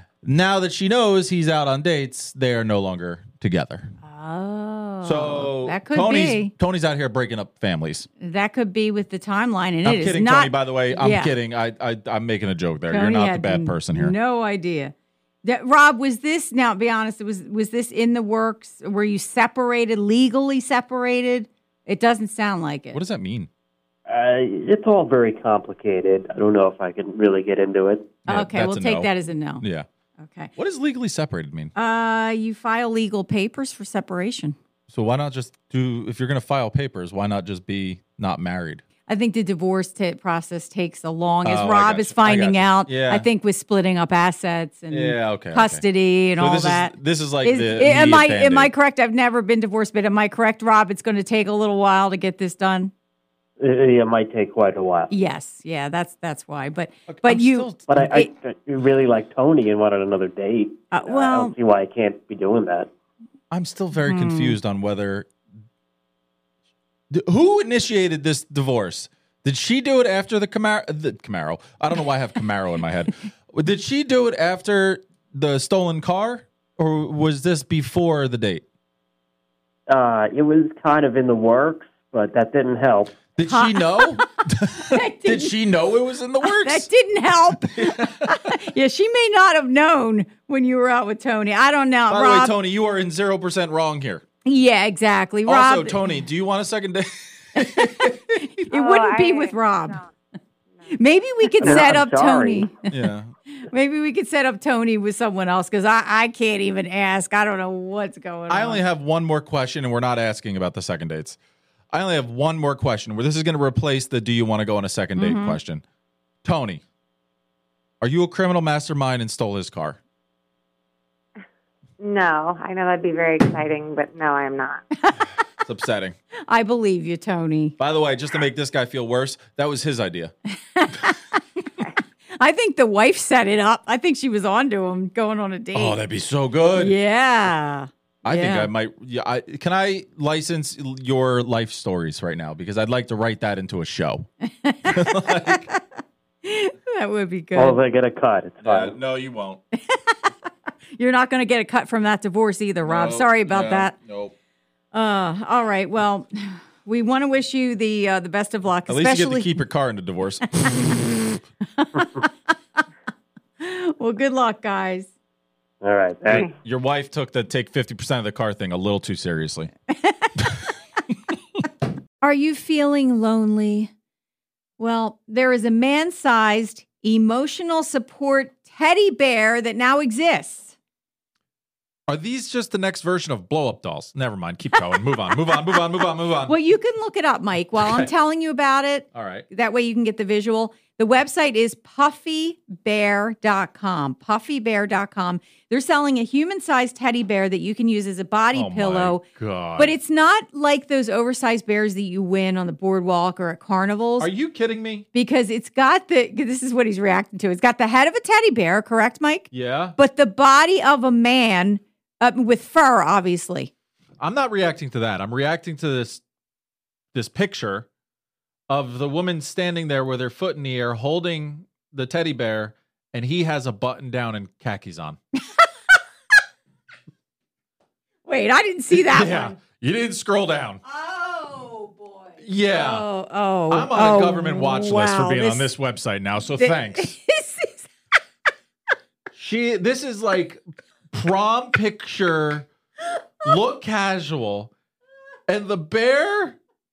Now that she knows he's out on dates, they are no longer together. Oh. So that could Tony's be. Tony's out here breaking up families. That could be with the timeline, and I'm it is kidding, not. Tony. By the way, I'm Yeah. kidding. I, I I'm making a joke there. You're Tony not the had bad person here. No idea. That, Rob, was this now? Be honest. Was was this in the works? Were you separated legally? Separated? It doesn't sound like it. What does that mean? Uh, it's all very complicated. I don't know if I can really get into it. Yeah, okay, that's we'll a take no. that as a no. Yeah. Okay. What does legally separated mean? Uh, you file legal papers for separation. So why not just do if you're going to file papers, why not just be not married? I think the divorce t- process takes a long, as Oh, I Rob gotcha. is I finding gotcha. out. Yeah. I think with splitting up assets and Yeah, okay, okay. custody and So all this is- that. this is like the am I immediate am I Band-Aid. correct? I've never been divorced, but am I correct, Rob? It's going to take a little while to get this done. It, it might take quite a while. Yes, yeah, that's that's why. But but I'm you still- But I, It- I, I really like Tony and wanted another date. Uh, I well- don't see why I can't be doing that. I'm still very Hmm. confused on whether D- who initiated this divorce. Did she do it after the Camaro? The Camaro. I don't know why I have Camaro in my head. Did she do it after the stolen car, or was this before the date? Uh, it was kind of in the works, but that didn't help. Did she know? Did she know it was in the works? That didn't help. yeah, she may not have known when you were out with Tony. I don't know. By the way, Rob, Tony, you are in zero percent wrong here. Yeah, exactly. Also, Rob, Tony, do you want a second date? it wouldn't be with Rob. Maybe we could No, set I'm up sorry. Tony. yeah. Maybe we could set up Tony with someone else because I, I can't even ask. I don't know what's going I on. only have one more question, and we're not asking about the second dates. I only have one more question where this is going to replace the do you want to go on a 2nd date Mhm. Mm-hmm. question. Tony, are you a criminal mastermind and stole his car? No, I know that'd be very exciting, but no, I am not. It's upsetting. I believe you, Tony. By the way, just to make this guy feel worse, that was his idea. I think the wife set it up. I think she was onto him going on a date. Oh, that'd be so good. Yeah. I think Yeah. I might. Yeah, I, can I license your life stories right now because I'd like to write that into a show. that would be good. Well, Oh, if I get a cut, it's fine. no, you won't. You're not going to get a cut from that divorce either, Rob. No, Sorry about no, that. Nope. Uh, all right. Well, we want to wish you the uh, the best of luck, At least you get especially to keep your car in the divorce. well, good luck, guys. All right. your, your wife took the take fifty percent of the car thing a little too seriously. Are you feeling lonely? Well, there is a man sized emotional support teddy bear that now exists. Are these just the next version of blow up dolls? Never mind. Keep going. Move on. Move on. Move on. Move on. Move on. Well, you can look it up, Mike, while I'm Okay. telling you about it. All right. That way you can get the visual. The website is puffybear.com. Puffybear.com. They're selling a human sized teddy bear that you can use as a body Oh my pillow. God. But it's not like those oversized bears that you win on the boardwalk or at carnivals. Are you kidding me? Because it's got the, this is what he's reacting to. It's got the head of a teddy bear, correct, Mike? Yeah. But the body of a man uh, with fur, obviously. I'm not reacting to that. I'm reacting to this this picture of the woman standing there with her foot in the air holding the teddy bear and he has a button down and khakis on. Wait, I didn't see that yeah. one. You didn't scroll down. Oh boy. Yeah. Oh, oh. I'm on oh, a government watch list for wow, being on this website now, so thi- thanks. this is- She this is like prom picture look casual and the bear